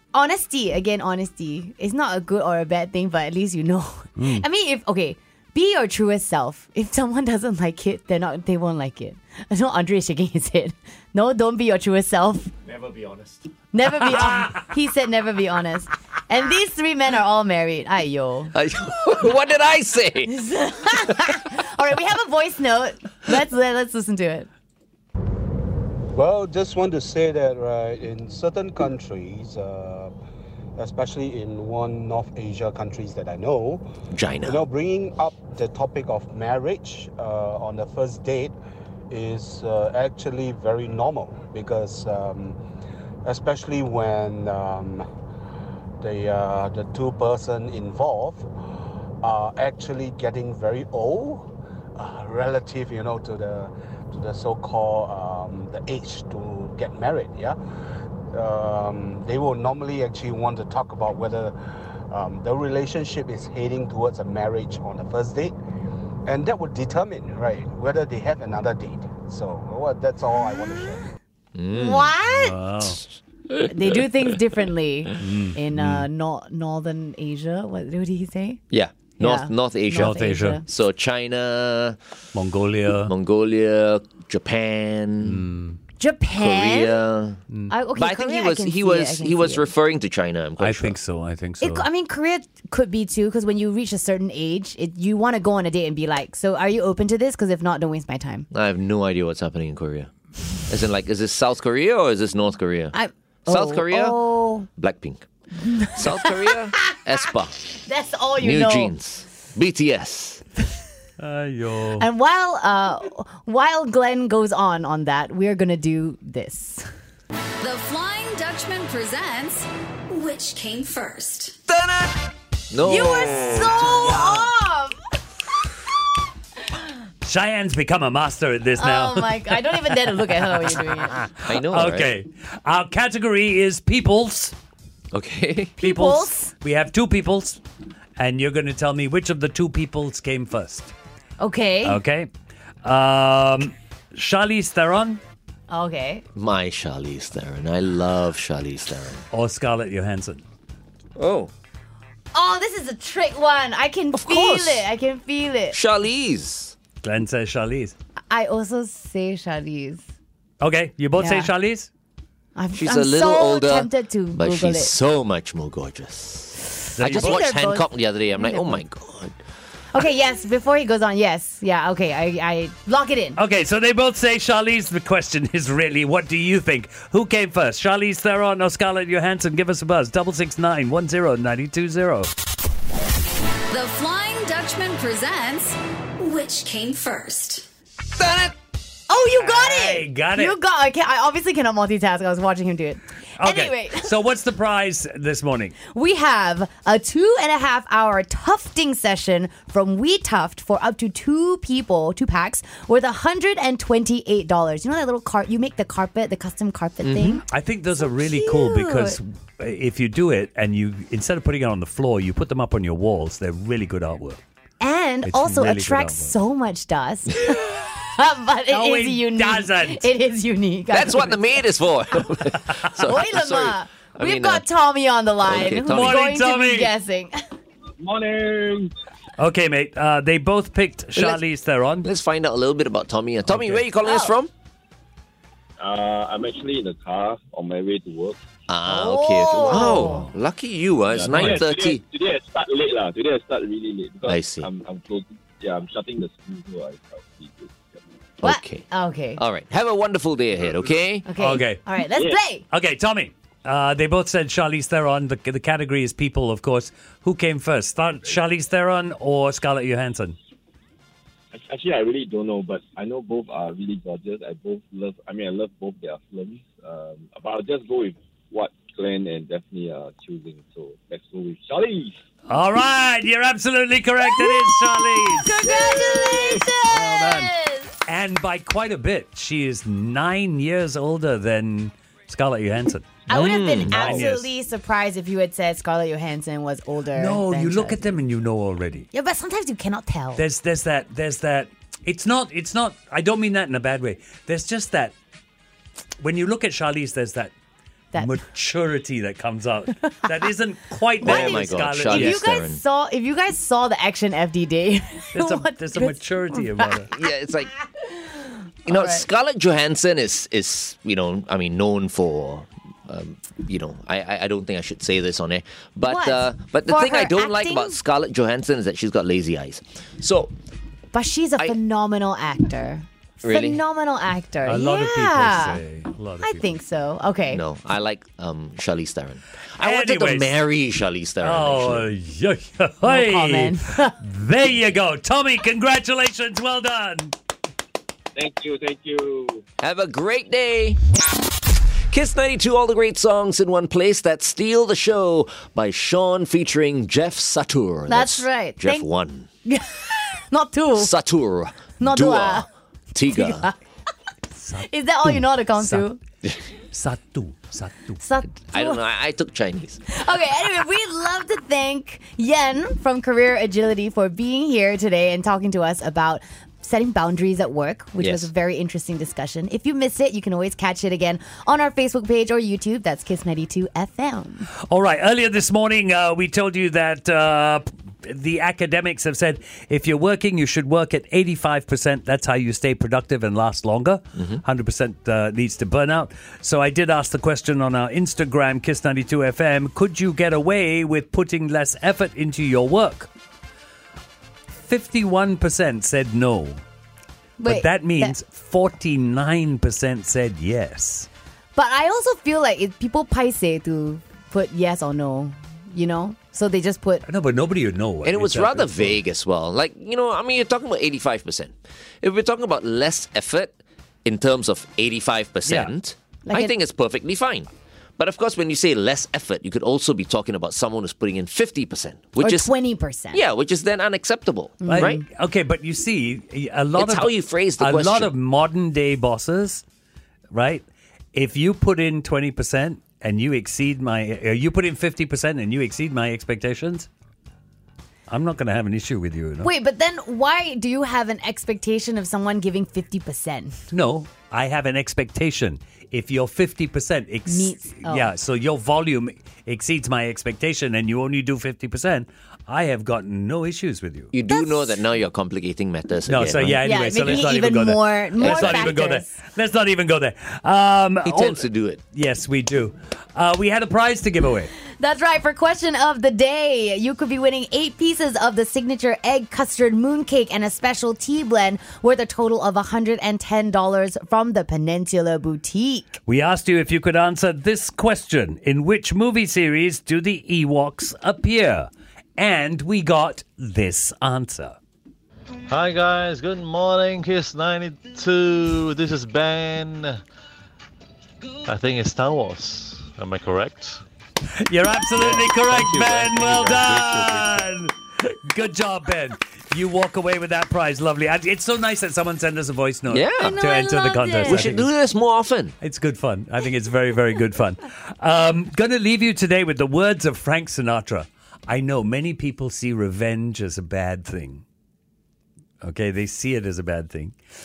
honesty again honesty is not a good or a bad thing but at least you know i mean if okay be your truest self if someone doesn't like it they're not they won't like it i know andre is shaking his head no don't be your truest self never be honest never be on- he said never be honest and these three men are all married ayo I- what did I say? all right we have a voice note let's let, let's listen to it Well, just want to say that right in certain countries, uh, especially in one North Asia countries that I know, you China. know, bringing up the topic of marriage uh, on the first date is uh, actually very normal because, um, especially when um, the uh, the two person involved are actually getting very old, uh, relative, you know, to the to the so-called um, the age to get married. Yeah, um, they will normally actually want to talk about whether um, the relationship is heading towards a marriage on the first date, and that would determine, right, whether they have another date. So, well, that's all I want to share. what Wow. they do things differently in uh, nor- northern asia what, what did he say Yeah. North Yeah. North Asia. North Asia. So China, Mongolia. Mongolia, Hmm. Japan, Japan. Korea. I, okay, But I think Korea, he was can he see it, I was can he was see it. referring to China. I'm quite I sure. think so. I think so. It cou- I mean, Korea could be too, because when you reach a certain age, it, you want to go on a date and be like, "So, are you open to this? Because if not, don't waste my time." I have no idea what's happening in Korea. Is it like is this South Korea or is this North Korea? I, South oh, Korea, Oh, Blackpink. South Korea, Espa, that's all you New know. Jeans, BTS. Ayo. And while uh, while Glenn goes on on that, we're gonna do this. The Flying Dutchman presents Which Came First? No, You were so Um, Oh. off. Cheyenne's become a master at this now. Oh my! God. I don't even dare to look at her when you're doing it. I know. right? Okay. Our category is peoples. Okay. Peoples. We have two peoples, and you're going to tell me which of the two peoples came first. Okay. Okay. Um, Charlize Theron Okay. My Charlize Theron. I love Charlize Theron. or Scarlett Johansson? Oh, Oh, this is a trick one. I can feel course. it. I can feel it. Charlize. Glenn says Charlize. I also say Charlize. Okay. You both say Yeah. Charlize? I'm, She's I'm a little so older, tempted to but Google she's it. so much more gorgeous. I just both- watched they're both- Hancock the other day. I'm like, oh my god. okay, yes. Before he goes on, yes, yeah. Okay, I, I lock it in. Okay. So they both say Charlize. The question is really, what do you think? Who came first? Charlize Theron or Scarlett Johansson? Give us a buzz. 669 10 The Flying Dutchman presents Which Came First? Oh, Oh, you got it. Hey, got it. You got. I, can't, I obviously cannot multitask. I was watching him do it. Okay. Anyway. so what's the prize this morning? We have a two and a half hour tufting session from We Tuft for up to two people, two packs, worth $128. You know that little cart you make the carpet, the custom carpet Mm-hmm. thing? I think those are really cool because if you do it and you instead of putting it on the floor, you put them up on your walls. They're really good artwork. And It's also really good attracts artwork. so much dust. but it is No, it unique. doesn't. It is unique. I That's what the promise. maid is for. so, Oi, sorry. Lama. I We've mean, uh, got Tommy on the line okay, who's Tommy. going Morning, to Tommy. be guessing. Morning. Okay, mate. Uh, they both picked Let's- Charlize Theron. Let's find out a little bit about Tommy. Uh, Tommy, Okay. where are you Oh. calling us from? Uh, I'm actually in the car on my way to work. Ah, okay. okay. Wow, lucky you. Uh, it's Yeah, today- nine thirty. Today, today I start late lah. Today I start really late because I see. I'm, I'm closing. Yeah, I'm shutting the school. So I, I'll see you. What? Okay. Uh, Okay. All right. Have a wonderful day ahead. Okay. Okay. Okay. All right, let's Yeah. play. Okay, Tommy. Uh, they both said Charlize Theron. The, the category is people, of course. Who came first? Start Charlize Theron or Scarlett Johansson? Act- Actually, I really don't know, but I know both are really gorgeous. I both love. I mean, I love both their films. Um, but I'll just go with what Glenn and Daphne are choosing. So let's go with Charlie. All right, you're absolutely correct. It is Charlize. Congratulations. And by quite a bit. She is nine years older than Scarlett Johansson. I would have Mm, been nine years. absolutely surprised if you had said Scarlett Johansson was older. No, than you look Charlize. at them and you know already. Yeah, but sometimes you cannot tell. There's there's that there's that it's not it's not I don't mean that in a bad way. There's just that when you look at Charlize, there's that, That- Oh maturity that comes out that isn't quite Why there. did- with my God, Scarlett Charlize if you Johansson. guys Theron. saw, if you guys saw the action FD day, There's a, what there's a Chris- maturity about it. Yeah, it's like you know, All right. Scarlett Johansson is is you know, I mean, known for. Um, you know, I, I I don't think I should say this on air, but What? uh, but the For thing I her don't like acting? about Scarlett Johansson is that she's got lazy eyes. So But she's a I- phenomenal actor. Really? Phenomenal actor. A lot yeah. of people say. A lot of I people. think so. Okay. no, I like um Charlize Theron. I wanted to Anyways. marry Charlize Theron. Oh, actually. yo, yo, hey. comment. there you go, Tommy. Congratulations, well done. Thank you. Thank you. Have a great day. Kiss 92, all the great songs in one place. That's Steal the Show by Sean featuring Jeff Satur. That's right. Jeff Thank- 1. Not two. Satur. Not Dua. Dua. Tiga. Is that all you know how to count Sa- to? Satu, satu. Sat- I don't know. I, I took Chinese. Okay, anyway, we'd love to thank Yen from Career Agility for being here today and talking to us about setting boundaries at work, which Yes. was a very interesting discussion. If you missed it, you can always catch it again on our Facebook page or YouTube. That's Kiss92FM. All right. Earlier this morning, uh, we told you that uh, p- the academics have said if you're working, you should work at 85%. That's how you stay productive and last longer. 100% uh, leads to burnout. So I did ask the question on our Instagram, Kiss92FM could you get away with putting less effort into your work? 51% said no. but that means 49% said yes. but I also feel like it, people paise to put yes or no, you know? So they just put. No, but nobody would know. And it was exactly. rather vague as well. Like, you know, I mean, you're talking about 85%. If we're talking about less effort in terms of 85%, Yeah. Like I an- think it's perfectly fine. But of course, when you say less effort, you could also be talking about someone who's putting in 50%, which Or is 20%. Yeah, which is then unacceptable, Like, right? Okay, but you see, a lot It's of how you phrase the a lot question. of modern day bosses, right? If you put in twenty percent and you exceed my, uh, you put in fifty percent and you exceed my expectations, I'm not going to have an issue with you. you know? Wait, but then why do you have an expectation of someone giving 50%? No, I have an expectation. If your fifty percent ex- Meets- oh. yeah, so your volume exceeds my expectation, and you only do fifty percent, I have got no issues with you. You do know that now you're complicating matters. No, again, so right? yeah. Anyway, Yeah, so making let's not it even go even there. more- more let's not even go there. factors. Let's not even go there. Um, He all- tends to do it. Yes, we do. Uh, we had a prize to give away. That's right. For question of the day, you could be winning eight pieces of the signature egg custard mooncake and a special tea blend worth a total of $110 from the Peninsula Boutique. We asked you if you could answer this question: In which movie series do the Ewoks appear? And we got this answer. Hi guys, good morning, Kiss 92. This is Ben. I think it's Star Wars. Am I correct? You're absolutely correct, you, Ben. Ben. Thank Well you, done. Good job, Ben. You walk away with that prize. Lovely. And it's so nice that someone sent us a voice note Yeah. I know, to I enter the loved contest. it. We should do this more often. It's good fun. I think it's very, very good fun. Um, going to leave you today with the words of Frank Sinatra. I know many people see revenge as a bad thing. Okay, they see it as a bad thing.